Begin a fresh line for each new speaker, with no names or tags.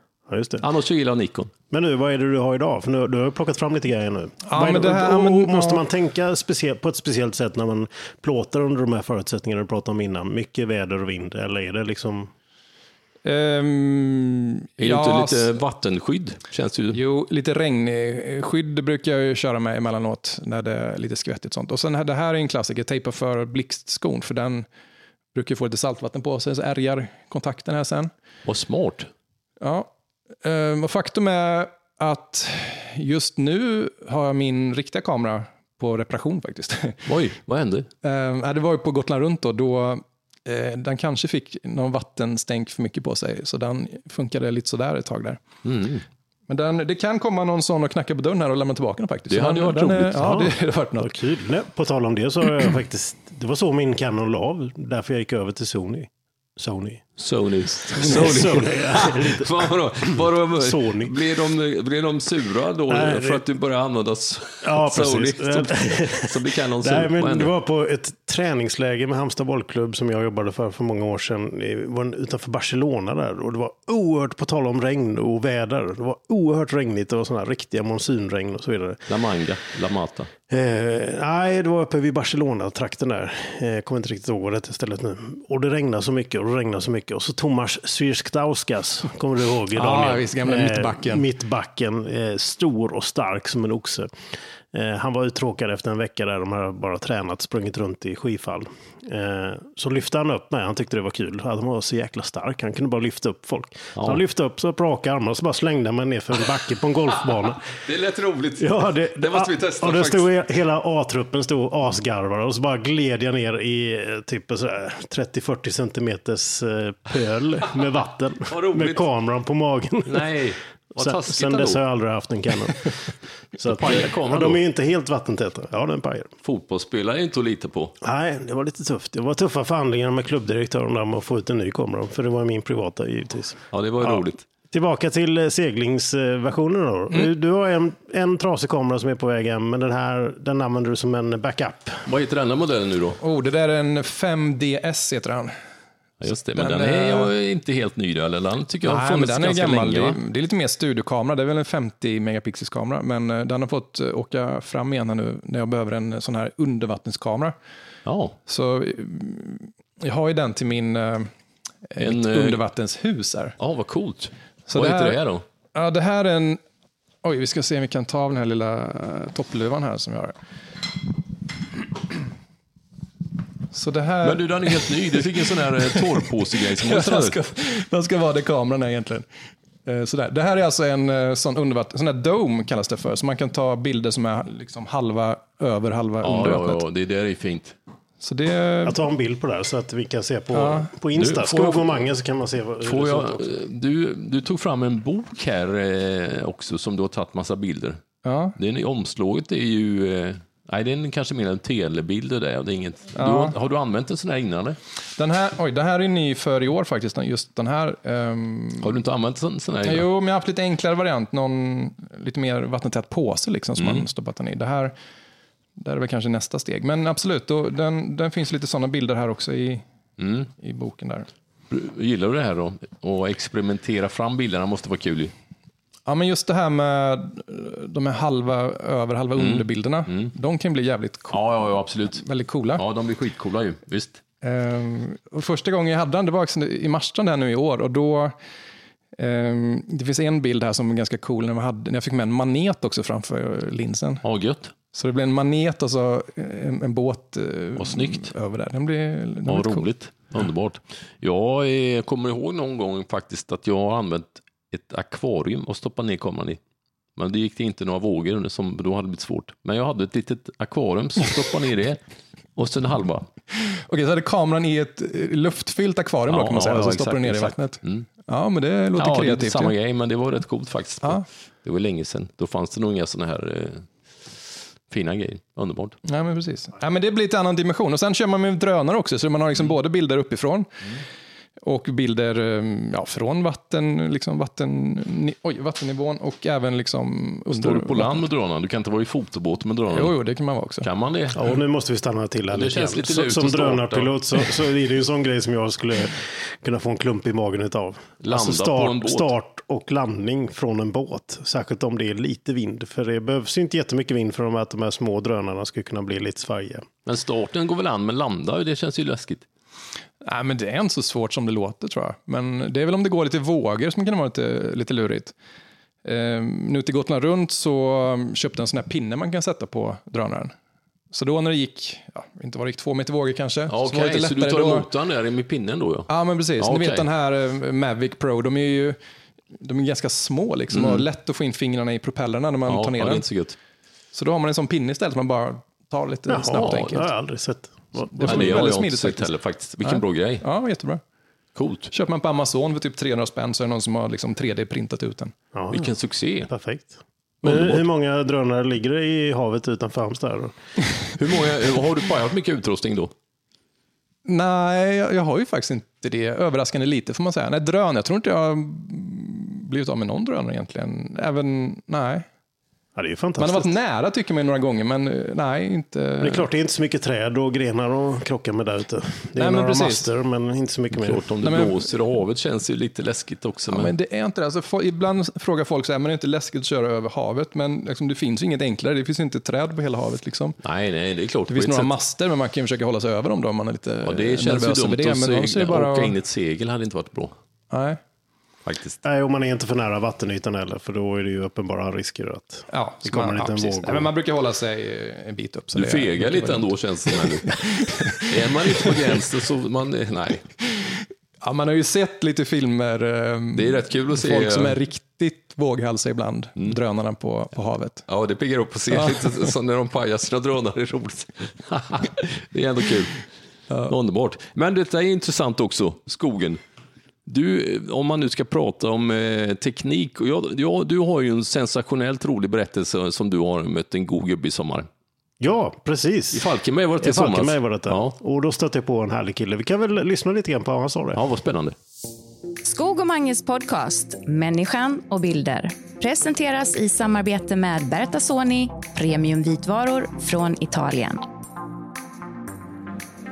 Ja, just det.
Annars så gillar jag Nikon.
Men nu, vad är det du har idag? För nu, du har plockat fram lite grejer nu.
Ja, men det här-
och, måste
ja.
man tänka på ett speciellt sätt när man plåtar under de här förutsättningarna du pratade om innan? Mycket väder och vind, eller är det liksom...
Um,
Är det inte lite vattenskydd? Känns det ju.
Jo, lite regnskydd brukar jag ju köra med emellanåt när det är lite skvättigt sånt. Och sen här, det här är en klassiker, tejpa för blixtskon, för den brukar få lite saltvatten på sig, så ärgar kontakten här sen.
Vad smart.
Ja. Eh, och faktum är att just nu har jag min riktiga kamera på reparation faktiskt.
Oj, vad hände?
Eh, det var ju på Gotland runt då, då eh, den kanske fick någon vattenstänk för mycket på sig, så den funkade lite sådär ett tag där.
Mm.
Men den, det kan komma någon sån och knacka på dörren här och lämna tillbaka den faktiskt.
Det
Så
hade
den,
varit
den är-
roligt.
Ja, det hade varit något.
kul. Nej, på tal om det så har jag faktiskt, det var så min Canon la av, därför jag gick över till Sony. Sony.
Sony.
Sony.
Vadå? Vadå?
Sony.
Blev de, blev de sura då
Nej,
för
det-
att du började använda
Ja,
Sony? Så, Canon sur.
Nej, men det var på ett träningsläge med Halmstad bollklubb som jag jobbade för för många år sedan. Det var utanför Barcelona där och det var oerhört, på tal om regn och väder, det var oerhört regnigt. Det var sådana riktiga monsunregn och så vidare.
La Manga, La Mata.
Eh, nej, det var uppe vid Barcelona-trakten där. Eh, Jag kommer inte riktigt ihåg det hette stället nu. Och det regnade så mycket och det regnade så mycket. Och så Tomas Syrskdauskas, kommer du ihåg?
Ja, visst, gamla mittbacken.
Mittbacken, eh, stor och stark som en oxe. Eh, han var uttråkad efter en vecka där de hade bara tränat, sprungit runt i skifall. Eh, så lyfte han upp mig, han tyckte det var kul. Han var så jäkla stark, han kunde bara lyfta upp folk. Så han lyfte upp så på raka armar och så bara slängde han mig ner för en backe på en golfbana.
Det lät roligt.
Ja, det,
Det måste vi testa
Och det stod hela A-truppen stod asgarvade och så bara gled jag ner i eh, typ en sådär 30-40 centimeters pöl med vatten. Med kameran på magen.
Nej,
Sen, sen dess har jag aldrig haft en Canon. Så att, ja, de är ju inte helt vattentäta. Ja, den pajar.
Fotbollsspelare är inte att lita på.
Nej, det var lite tufft. Det var tuffa förhandlingar med klubbdirektören där med att få ut en ny kamera. För det var min privata givetvis.
Ja, det var ju
Ja.
roligt.
Tillbaka till eh, seglingsversionen då.
Mm.
Du har en, en trasig kamera som är på väg hem, men den här den använder du som en backup.
Vad heter denna modellen nu då?
Oh, det där är en 5DS heter han.
Just det, men
Den
den, är ju inte helt ny då, eller? Den tycker jag har funnits
den är gammal.
länge.
det, det är lite mer studiokamera. Det är väl en 50 megapixels kamera. Men eh, den har fått eh, åka fram igen nu när jag behöver en sån här undervattenskamera.
Ja,
Så jag har ju den till min
En,
undervattenshus här.
ja vad coolt.
Så
vad
det
heter
här-
det här då?
Ja, det här är en... Oj, vi ska se om vi kan ta av den här lilla toppluvan här som jag har. Så det här...
Men du, den är helt ny. Du fick en sån här eh, torrpåsegrej som
Ja,
måste
den, ska, den ska vara där kameran är egentligen. Eh, Sådär. Det här är alltså en eh, sån undervatten, sån här dome kallas det för, så man kan ta bilder som är liksom halva över, halva
Ja,
under
ja,
vattnet.
ja, det där är fint.
Så det,
Jag tar en bild på det här så att vi kan se på,
Ja.
på Insta.
Du, får jag-
Skog och Mange så kan man se vad, hur
Får
det ser
jag, du, du tog fram en bok här eh, också som du har tagit massa bilder.
ja.
Den är, omslaget är ju... Eh, nej, det är kanske mer en telebild det där. Det är inget,
Ja.
du, har, du använt en sån här innan? eller?
Den här, oj, den här är ny för i år faktiskt, just den här. ehm,
Har du inte använt en sån här innan?
Jo, men jag har haft lite enklare variant, någon lite mer vattentät påse liksom, som
Mm.
man stoppat den i. Det här, det är väl kanske nästa steg. Men absolut, då, den, den finns lite sådana bilder här också i,
Mm.
i boken där.
Gillar du det här då? Och experimentera fram bilderna måste vara kul.
Ja, men just det här med eh, de här halva över, halva underbilderna. De kan bli jävligt co-
Ja, ja, ja absolut.
väldigt coola.
Ja, de blir skitcoola ju. Visst.
Ehm, och första gången jag hade den, det var i Marstrand här nu i år. Och då, ehm, det finns en bild här som är ganska cool när, hade, när jag fick med en manet också framför linsen.
Ja, gött.
Så det blev en manet och så en, en båt eh,
Vad snyggt.
över där. Den blev, den
Ja,
lite cool.
roligt. Underbart. Jag eh, kommer ihåg någon gång faktiskt att jag har använt ett akvarium och stoppat ner kameran i. Men det gick det inte några vågor som då hade blivit svårt. Men jag hade ett litet akvarium som stoppade ner det. Och sen halva.
Okej, så hade kameran i ett eh, luftfyllt akvarium då
Ja,
kan man säga.
ja,
så stoppar du ner
exakt,
i
exakt.
vattnet.
Mm.
Ja, men det låter
Ja, det är
kreativt.
samma grej, men det var rätt coolt faktiskt.
Ja.
Det var länge sedan. Då fanns det nog inga sådana här eh, fina grejer. Underbart.
Ja, men precis. Ja, men det blir lite annan dimension. Och sen kör man med drönare också, så man har
Mm.
liksom både bilder uppifrån och bilder eh, ja, från vatten, liksom vatten, oj, vattennivån och även liksom under.
Står du på land med drönaren? Du kan inte vara i fotobåt med drönaren.
Jo, jo, det kan man vara också.
Kan man det?
Ja, och nu måste vi stanna till här
Det
lite
känns lite
Så- Som drönarpilot så, så är det ju en sån grej som jag skulle kunna få en klump i magen utav.
Landa
alltså
på
start,
en båt.
start och landning från en båt. Särskilt om det är lite vind. För det behövs ju inte jättemycket vind för att de här små drönarna ska kunna bli lite svajiga.
Men starten går väl an, men landa, det känns ju läskigt.
Nej, men det är inte så svårt som det låter tror jag. Men det är väl om det går lite vågor som kan vara lite, lite lurigt. Eh, nu till Gotland runt så um, köpte jag en sån här pinne man kan sätta på drönaren. Så då när det gick, ja, inte var det gick två meter vågor kanske.
Ja,
så var det
så du tar emot den där med pinnen då? Ja.
Ja, men precis.
Ja,
Ni
okej.
vet den här eh, Mavic Pro, de är ju de är ganska små liksom, och lätt att få in fingrarna i propellrarna när man
Mm. Ja,
tar ner
ja, det är
den.
inte så gött.
Så då har man en sån pinne istället, man bara tar lite
Jaha,
snabbt och
det
enkelt.
har jag aldrig sett.
Det var
det har
väldigt
jag
smidigt faktiskt.
heller faktiskt. Vilken bra grej.
Ja, jättebra.
Coolt.
Köper man på Amazon för typ 300 spänn så är det någon som har liksom 3D-printat ut den.
Ja,
Vilken succé.
perfekt. Men hur, många drönare ligger det i havet utanför Halmstad?
Hur många, har du pajat mycket utrustning då?
Nej, jag, jag har ju faktiskt inte det. Överraskande lite får man säga. Nej, drönare, jag tror inte jag har blivit av med någon drönare egentligen. Även, nej.
Ja, det är ju
Man
fantastiskt.
har varit nära tycker man några gånger, men eh, nej, inte.
Det är klart, det är inte så mycket träd och grenar att krocka med där ute. Det är
Nej, men
några
precis.
master, men inte så mycket mer.
Klart, om det
Nej, men-
blåser i havet känns det ju lite läskigt också.
Ja,
Men,
men det är inte det. Alltså, ibland frågar folk så här, men det är inte läskigt att köra över havet? Men liksom, det finns ju inget enklare. Det finns inte träd på hela havet. Liksom.
nej, nej, det är klart.
Det finns några
sätt.
master, men man kan ju försöka hålla sig över dem då om man är lite
Ja, det känns ju
nervös
dumt
över det. Men annars är det
segla,
bara...
åka in i ett segel hade inte varit bra.
Nej.
Faktiskt.
Nej, och man är inte för nära vattenytan heller, för då är det ju uppenbara risker att
Ja,
det kommer
man,
en
ja,
liten
precis.
våg.
Nej, men man brukar hålla sig en bit upp. Så
Du
det-
fegar
det-
lite ändå känns det som. är man inte på gränsen så man, nej.
Ja, man har ju sett lite filmer. ehm,
Det är rätt kul att se.
Folk som är riktigt våghalsiga ibland,
Mm.
drönarna på, på havet.
Ja, det piggar upp att se lite så när de pajar sina drönare. är roligt. det är ändå kul. Underbart. Men detta är intressant också, skogen. Du, om man nu ska prata om eh, teknik, och jag, ja, du har ju en sensationellt rolig berättelse som du har mött en god gubbe i sommar.
Ja, precis.
I Falkenberg var det
I
till somras.
Falkenberg var det.
Ja.
Och då stötte jag på en härlig kille. Vi kan väl lyssna lite grann på vad han sa det.
ja, vad spännande.
Skog och Manges podcast Människan och bilder presenteras i samarbete med Bertasoni premiumvitvaror från Italien.